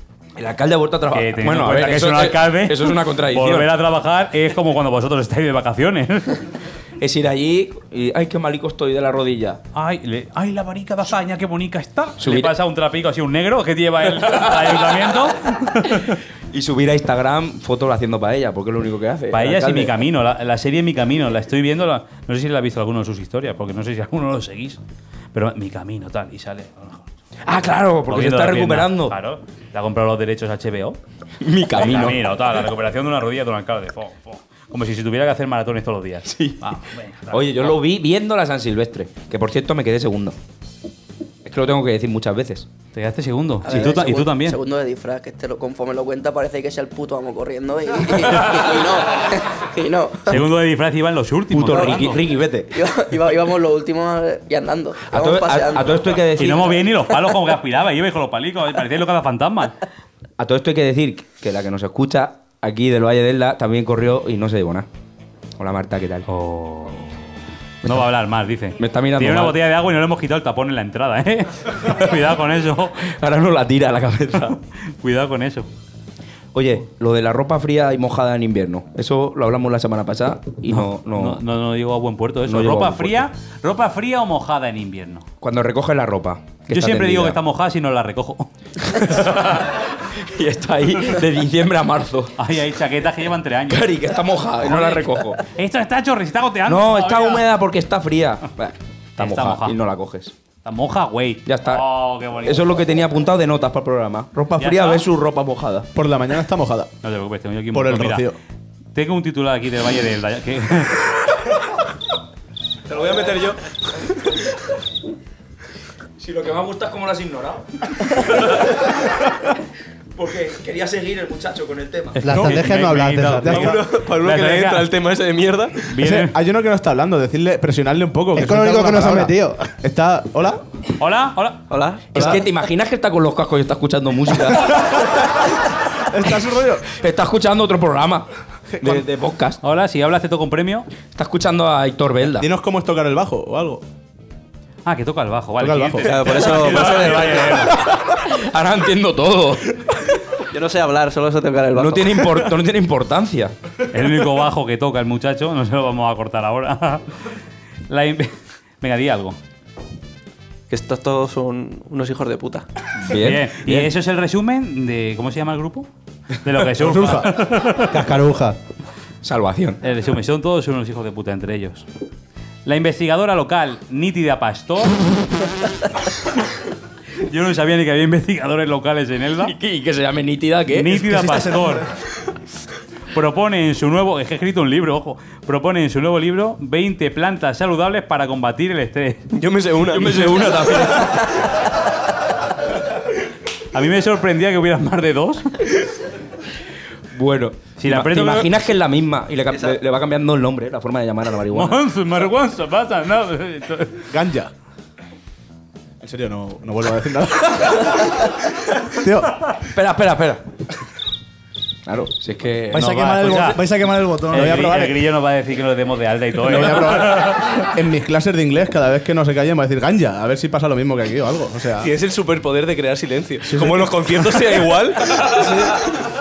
El alcalde ha vuelto Ah, a Que trabajar. teniendo en cuenta que es un alcalde. eso es una contradicción. Volver a trabajar es como cuando vosotros estáis de vacaciones. Es ir allí y. ¡Ay, qué malico estoy de la rodilla! ay, le- ay, la varica de hazaña, qué bonita está. Le Subir- pasa un trapico así, un negro que lleva el ayuntamiento. Y subir a Instagram fotos haciendo paella, porque es lo único que hace. Para el ellas y alcalde. mi camino, la, la serie Mi Camino, la estoy viendo, la- no sé si la ha visto alguno de sus historias, porque no sé si alguno lo seguís, pero Mi Camino tal, y sale. a lo mejor, Ah, claro, porque se moviendo está la pierna. recuperando. Claro, le ha comprado los derechos a HBO. Mi camino. Camino, tal, la recuperación de una rodilla de un alcalde. fo, fo. Como si se tuviera que hacer maratones todos los días. Va, venga, tal. Oye, yo lo vi viendo la San Silvestre, que por cierto me quedé segundo. Es que lo tengo que decir muchas veces. Te quedaste segundo. A Sí, ver, tú ta- y segun- tú también. Segundo de disfraz, que este lo, conforme lo cuenta parece que es el puto amo corriendo y, y- y no. Y no. Segundo de disfraz iban los últimos. Puto ¿no? Ricky, Ricky, vete. Iba- iba- íbamos los últimos y andando. A íbamos todo, a- paseando. a todo esto hay que Y decir. no movía ni los palos como que aspiraba, iba con los palicos, parecía los fantasma. A todo esto hay que decir que la que nos escucha aquí del Valle de Elda también corrió y no se llevó nada. Hola Marta, ¿qué tal? Oh. No va a hablar más, dice. Me está mirando Tiene una mal. botella de agua y no le hemos quitado el tapón en la entrada, ¿eh? Cuidado con eso. Ahora no la tira a la cabeza. Cuidado con eso. Oye, lo de la ropa fría y mojada en invierno. Eso lo hablamos la semana pasada y no. no, No, no, no llegó a buen puerto eso. No llegó a ropa buen fría, ropa fría o mojada en invierno. Cuando recoges la ropa. que Yo está siempre digo que está tendida. mojada si no la recojo. Y está ahí de diciembre a marzo. Ay, hay chaquetas que llevan tres años. Cari, que está mojada y no la recojo. Esto está chorri, está goteando. No, está todavía. húmeda porque está fría. Bah, Está, Está mojada mojada. y no la coges. Está moja, güey. Ya está. Oh, qué bonito. Eso es lo que tenía apuntado de notas para el programa. Ropa Ya fría está. versus ropa mojada. Por la mañana está mojada. No te preocupes, tengo yo aquí un Por el montón. Mira, rocío. Tengo un titular aquí del Valle del Daya- que- Te lo voy a meter yo. si lo que más gusta es cómo lo has ignorado. Porque quería seguir el muchacho con el tema. La No, estrategia es me- no hablar me- de eso. no, Ya no, está. no. Para uno La que le tarea. entra el tema ese de mierda. Viene- Ese- hay uno que no está hablando. Decirle, presionarle un poco. Es con lo suelte único que alguna nos ha palabra. metido. Está. Hola. Hola, hola. Hola. Es que te imaginas que está con los cascos y está escuchando música. Está su rollo. está escuchando otro programa de, de podcast. Hola, si hablas te toco un premio. Está escuchando a Héctor Belda. Dinos cómo es tocar el bajo o algo. Ah, que toca el bajo, vale. Toca el siguiente. Claro, por eso, por eso del baile. Ahora entiendo todo. Yo no sé hablar, solo sé tocar el bajo. No tiene, import- no tiene importancia. El único bajo que toca el muchacho, no se lo vamos a cortar ahora. La in- Venga, di algo. Que estos todos son unos hijos de puta. Bien. Y bien. eso es el resumen de. ¿Cómo se llama el grupo? De lo que surfa. Cascaruja. Cascaruja. Salvación. el resumen, son todos unos hijos de puta entre ellos. La investigadora local, Nítida Pastor. Yo no sabía ni que había investigadores locales en Elda. Y que- Y que se llame nítida, que Nítida Pastor. Propone en su nuevo. Es que he escrito un libro, ojo. Propone en su nuevo libro 20 plantas saludables para combatir el estrés. Yo me sé una. Yo me sé una también. A mí me sorprendía que hubieran más de dos. Bueno, Si la ima- aprieto ¿te me- imaginas que es la misma y le, ca- le- le va cambiando el nombre, la forma de llamar a la marihuana? Monzo, marihuana, pasa, no. Ganja. serio, no, no vuelvo a decir nada. Tío, Espera, espera, espera. Claro, si es que. Vais, No, a va, quemar el escucha. bo- vais a quemar el botón. el, ¿no? voy a gri- probar, el eh. grillo nos va a decir que nos demos de alta y todo. lo voy ¿eh? a probar. En mis clases de inglés, cada vez que no se callen, va a decir ganja, a ver si pasa lo mismo que aquí o algo. O sea, Tienes el superpoder de crear silencio. Como en los conciertos sea igual.